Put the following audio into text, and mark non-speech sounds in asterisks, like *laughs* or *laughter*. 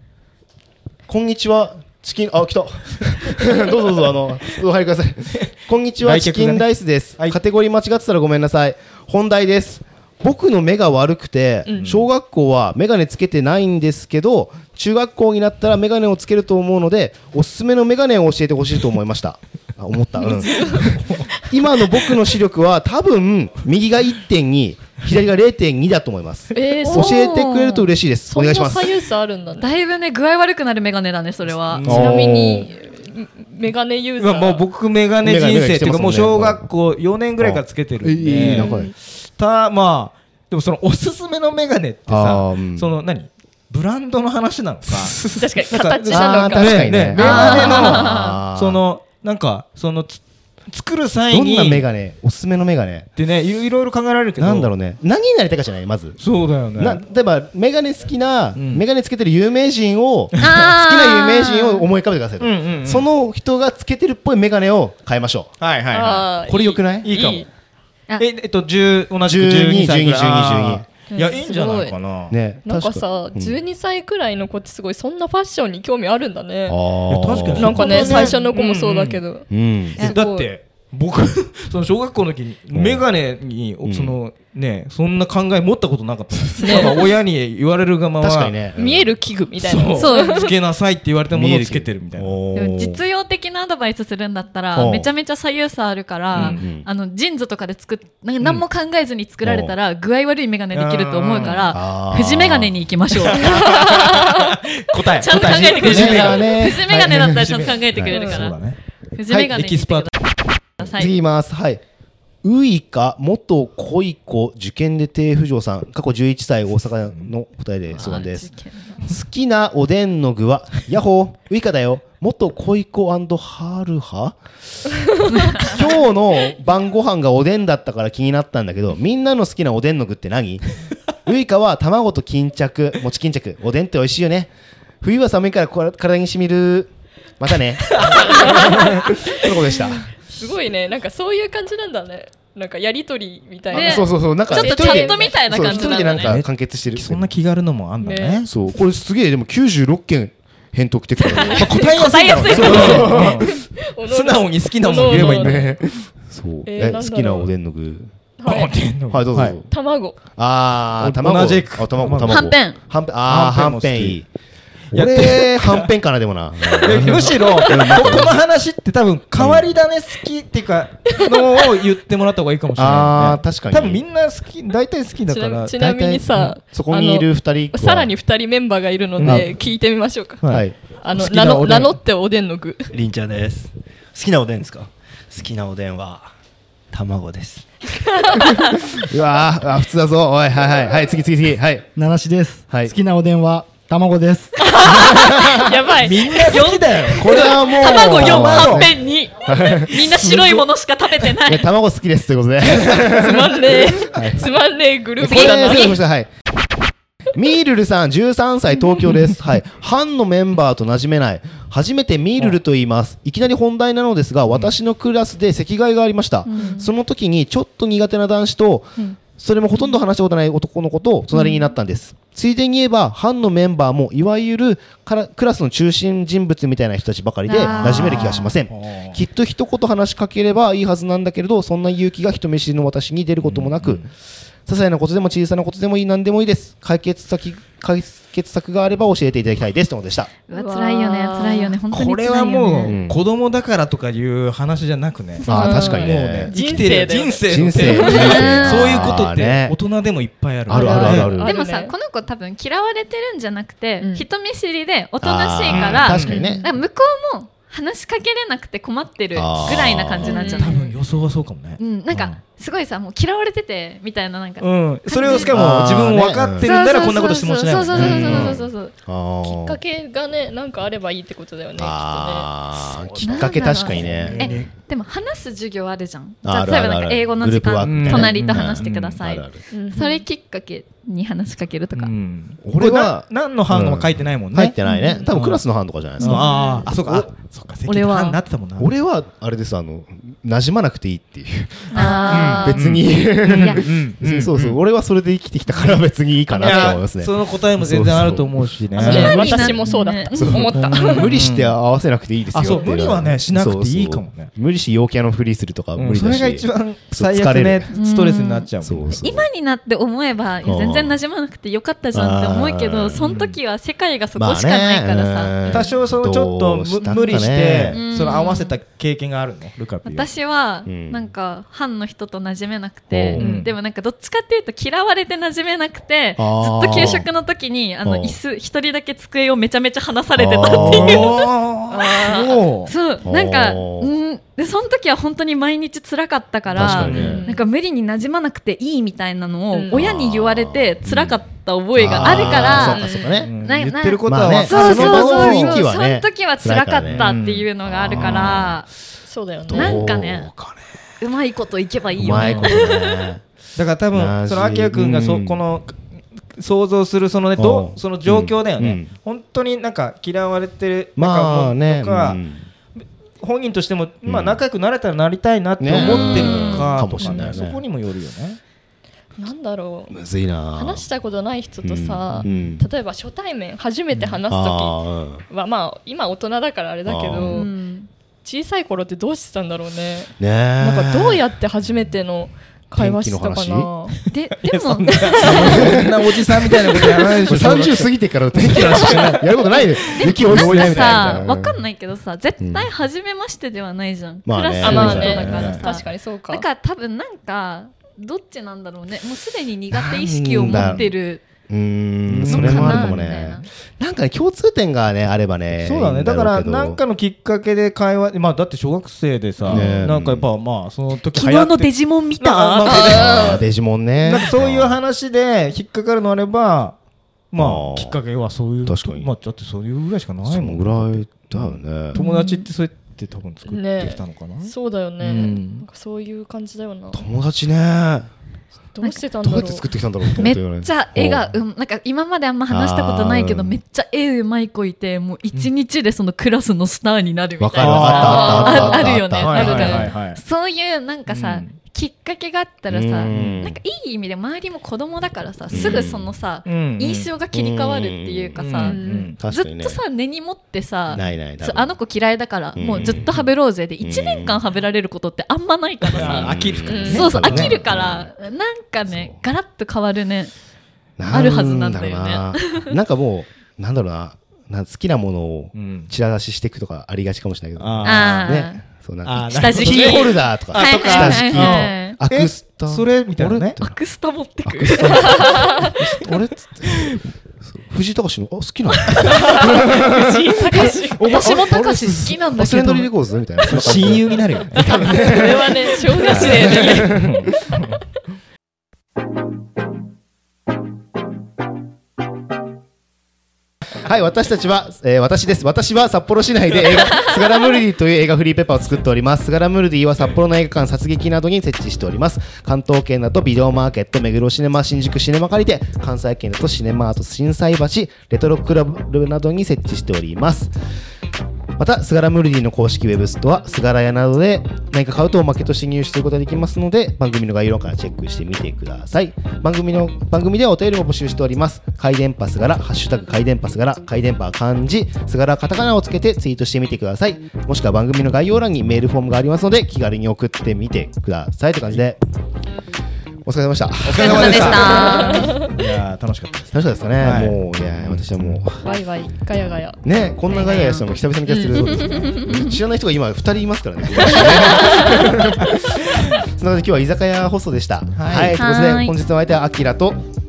こんにちはチキンあ来た *laughs* どうぞどうぞあのお入りくださいこんにちは、来チ客がねキンライスです、はいカテゴリー間違ってたらごめんなさい本題です僕の目が悪くて、小学校はメガネつけてないんですけど中学校になったらメガネをつけると思うのでおすすめのメガネを教えてほしいと思いま *laughs* したあ思った、うん、今の僕の視力は多分右が1.2左が0.2だと思いますえー、教そえてくれると嬉しいですそおん願ないします左右差あるんだね *laughs* だいぶね具合悪くなるメガネだねそれはんちなみにメガネユーザ今ーもう僕メガネ人生っていうかもう小学校4年ぐらいからつけてるんいいで仲いいたまあでもそのおすすめのメガネってあさーうんその何ブランドの話なのか確かになんか形なのかあー確かにねメガネ *laughs* のあーそのなんかそのつ作る際どにんなメガネおすすめのメガネでねいいろいろ考えられるけどなんだろうね何になりたいかじゃないまずそうだよねな例えばメガネ好きな、んメガネつけてる有名人を好きあーな有名人を思い浮かべてくださいと、うんうんうんその人がつけてるっぽいメガネを変えましょはいはいはあーこれ良くないいいいかもあいええっと10同じく12 12歳ぐらい12あー12いやいいんじゃないかなうねなんか確さ、うん12歳くらいの子ってすごいそんなファッションに興味あるんだねあーいや確かになんかそねこがね最初の子もそうだけど、うんすごいだって僕 *laughs* その小学校の時にメガネにんそのねそんな考え持ったことなかったなんか親に言われるがまま確かにね見える器具みたいなそうそうつけなさいって言われたものをつけてるみたいなおでーも実用的なアドバイスするんだったおらうめちゃめちゃ左右差あるから、うんうんあのジーンズとかで作っなんか何も考えずに作られたら具合悪い眼鏡できると思うかうらん富士眼鏡に行きましょう答えちゃんと考えてくれる藤眼から鏡ね富士眼鏡だったらちゃんと考えてくれるかそうら、だね富士眼エ鏡にキ行っスてくパだートさい、次います。はい。ウイカ元恋子受験で低浮上さん過去11歳大阪の答えで相談です好きなおでんの具はヤッホーウイカだよ元恋子ハルハ今日の晩ご飯がおでんだったから気になったんだけどみんなの好きなおでんの具って何ウイカは卵と巾着餅巾着おでんって美味しいよね冬は寒いからこ体にしみるまたねとのことでしたすごいねなんかそういう感じなんだねなんかやりとりみたいな、ねあそうそうそうなんかちょっ一人とでチャットみたいな感じそう一な人でんなだんねか完結してるそんな気軽のもあんだねねそうこれすげえでも96件返答来てくれたねまあ答えやすいんだろうねおのおの素直に好きなもの言えばいいんだよねそうえーえな好んだろうきなおでんの具 *laughs* はいはいどうぞはい卵あーお卵同じくあ卵卵はんぺんはんぺんあーははんんぺぺんんも好きいいやっ俺てはんぺんかなでもないやむしろここの話って多分変わり種好きっていうかのを言ってもらった方がいいかもしれないあーね確かに多分みんな好き大体好きだからちなみにさ大体そこにいる2人さらには2人メンバーがいるので聞いてみましょうかはいあの好きな名のおで名ん乗っておでんの具りんちゃんです好きなおでんですか好きなおでんは卵ですうわーあ普通だぞおいはいはいはい次次次はい七しです、はい好きなおでんは卵です *laughs* やばいみんな好きだよこれはもう卵4ははんぺんにみんな白いものしか食べてないいや卵好きですということでつまんねえつまんねえグループこれだな失礼しましたはい。ミールルさん、13歳、東京です。はい。班のメンバーと馴染めない。初めてミールルと言います。いきなり本題なのですが、私のクラスで席替えがありました。その時に、ちょっと苦手な男子と、それもほとんど話したことない男の子と隣になったんです。ついでに言えば、班のメンバーも、いわゆるからクラスの中心人物みたいな人たちばかりで、馴染める気がしません。きっと一言話しかければいいはずなんだけれど、そんな勇気が人見知りの私に出ることもなく、些細なことでも小さなことでもいい何でもいいです解決先解決策があれば教えていただきたいですということでしたうわ辛いよね辛いよね本当にこ辛いれよねはもうんう子供だからとかいう話じゃなくねあうんあ確かにもうねね生きてる人人生人生の人テーマ生そういうことっあーてね大人でもいっぱいあるあるあるあるあるあでもあさ、るねこの子多分嫌われてるんじゃなくて、うん人見知りでおとなしいからあー確かにねだら向こうも話しかけれなくて困ってるぐあーらいな感じなんじゃ多ない、分予想はそうかもねうん、なんかすごいさもう嫌われててみたいななんか、うんそれをしかも自分も分かってるんだらこんなことしてもしないもんそうそうそうそうそうそうそうあきっーかけがねなんかあればいいってことだよねきっとねあーきっかけ確かにねえでも話す授業あるじゃんじゃあある例えばあるあなるんか英語のグル時ープワーク間ね隣と話してください、あるあるそれきっかけに話しかけるとか、うん俺はこれな何の版も書いてないもんね入ってないね多分クラスの班とかじゃないですかあーあそうかあそうか俺席のは版になってたもんな俺はあれですあの馴染まなくていいっていうあー別にいやうんそうそうそう俺はそれで生きてきたから別にいいかいなと思いやますねその答えも全然あると思うしねあのねうん私もそうだった思った無理して合わせなくていいですよあそうっていの無理はねしなくていいかもねそうそう無理して陽キャのふりするとかうん無理そだれしが一番そう最悪疲れねるストレスになっちゃうもんねそう今になって思えばいやうん全然馴染まなくてよかったじゃんって思うけあどーその時は世界がそこしかないからさ、まあね多少そのちょっどとうしたんかむね無理してうんその合わせた経験があるのルカピーは私はうんなんか班の人と馴染めなくて、うんでもなんかどっちかっていうと嫌われて馴染めなくてずっあーと給食の時にああのー椅子一人だけ机をめちゃめちゃ離されてたっていうあおーそうそうなんかあーうんでその時は本当に毎日辛かったから確かにねなんか無理に馴染まなくていいみたいなのうをん親に言われて辛かった覚えがあるかあーらそうかそうかうねんな言ってることはまあねわかそうそうるそそうの場のそう雰囲気はねその時は辛かったっていうのがあるから、そうだよどうね。なんかねかねうまいこといけばいいうよまいことねだから多な分じその秋谷君がそ、うんこの想像するそのねおどうその状況だよね、うんうん本当になんか嫌われてるなんかまあねとか、うん本人としても、まあ、うん仲良くなれたらなりたいなって思ってるのねか,、かもしんないねそこにもよるよ *laughs* ねなんだろう。むずいな話したことない人とさ、うんうん例えば初対面初めて話す時あーはまあ今大人だからあれだけあどーうん小さい頃ってどうしてたんだろうねうんねえなんかどうやって初めての会話してたか天気なので *laughs* でもそんなおじさんみたいなことやらないでしょ三十過ぎてから天 *laughs* 気の話しないやることないで雪多いな多いねんみかたいさなわかんいないけどさ絶対初めましてではないじゃん、まあねクラあスまのあ人ねだからさ、確かにそうかだから多分なんかどっちなんだろうねもうすでに苦手意識を持ってるうーんそのれかもあるかなもみたいなねなんかね共通点がねあればねそうだいいねんろだうからけどなんかのきっかけで会話まあだって小学生でさ、ねなんかやっぱまあその時昨流行日ってのデジモン見なたな *laughs* あーデジモンねなんかそういう話で引っかかるのあればまあーあきっかけはそういう確かにまあだってそういうぐらいしかないそものんぐらいだよね友達ってそうやって多分作ってきたのかな、そうだよね、うんなんかそういう感じだよな友達ねどうしてたんだどうやろうって作ってきたんだろうと思めってるよねっちゃ絵がうんなんか今まであんま話したことないけあどーめっちゃ絵うまい子いてもう一日でそのクラスのスターになるみわたかいるなわかったあったったあるよねったあるじゃんはいはいそういうなんかさ、うんきっかけがあったらさ、うんなんかいい意味で周りも子供だからさ、すぐそのさ、うん印象が切り替わるっていうかさ、うん確ずかにっねとさ根に持ってさないないそうあの子嫌いだから、うんもうずっとはべろうぜでん1年間はべられることってあんまないからさ、飽きるからねそうそう飽きるかから、なんかねガラッと変わるねらあるはずなんだよねねなんかもうなんだろうななん好きなものをうんチラ出ししていくとかありがちかもしれないけどあーねそうなんあかー下敷キきーホルダーとかはいはいはい下はいアクスタえそれみたいなねアクスタ持ってくアクスタあれっつってそう藤井隆のあ好きなの藤井隆 *laughs* 私も隆好きなんだあスレけンドどリーレコーズみ *laughs* たいな親友になるよねそれはね小学生ではい、私たちは、えー私です。私は札幌市内で映画、 *laughs* スガラムルディという映画フリーペーパーを作っております。スガラムルディは札幌の映画館、殺撃などに設置しております。関東圏だとビデオマーケット、目黒シネマ、新宿シネマ借りて、関西圏だとシネマート、心斎橋、レトロクラブなどに設置しております。また、スガラムルディの公式ウェブストア、スガラ屋などで何か買うとおまけとして入手することができますので、番組の概要欄からチェックしてみてください。番組の、番組ではお便りも募集しております。回電波スガラ、ハッシュタグ回電波スガラ、回電波は漢字、スガラはカタカナをつけてツイートしてみてください。もしくは番組の概要欄にメールフォームがありますので、気軽に送ってみてください。という感じで、お疲れ様でした。楽しお疲れ様でしたいやー楽しかったですかったですかね、はいもう、いや、私はもう。 *laughs* ワイワイガヤガヤねこんなガヤガヤしたのも久々にキャスするそうです *laughs* ね。知らない人が今2人います *laughs* からね。そんなので今日は居酒屋放送でした。はい、ということではい本日のお相手はアキラと、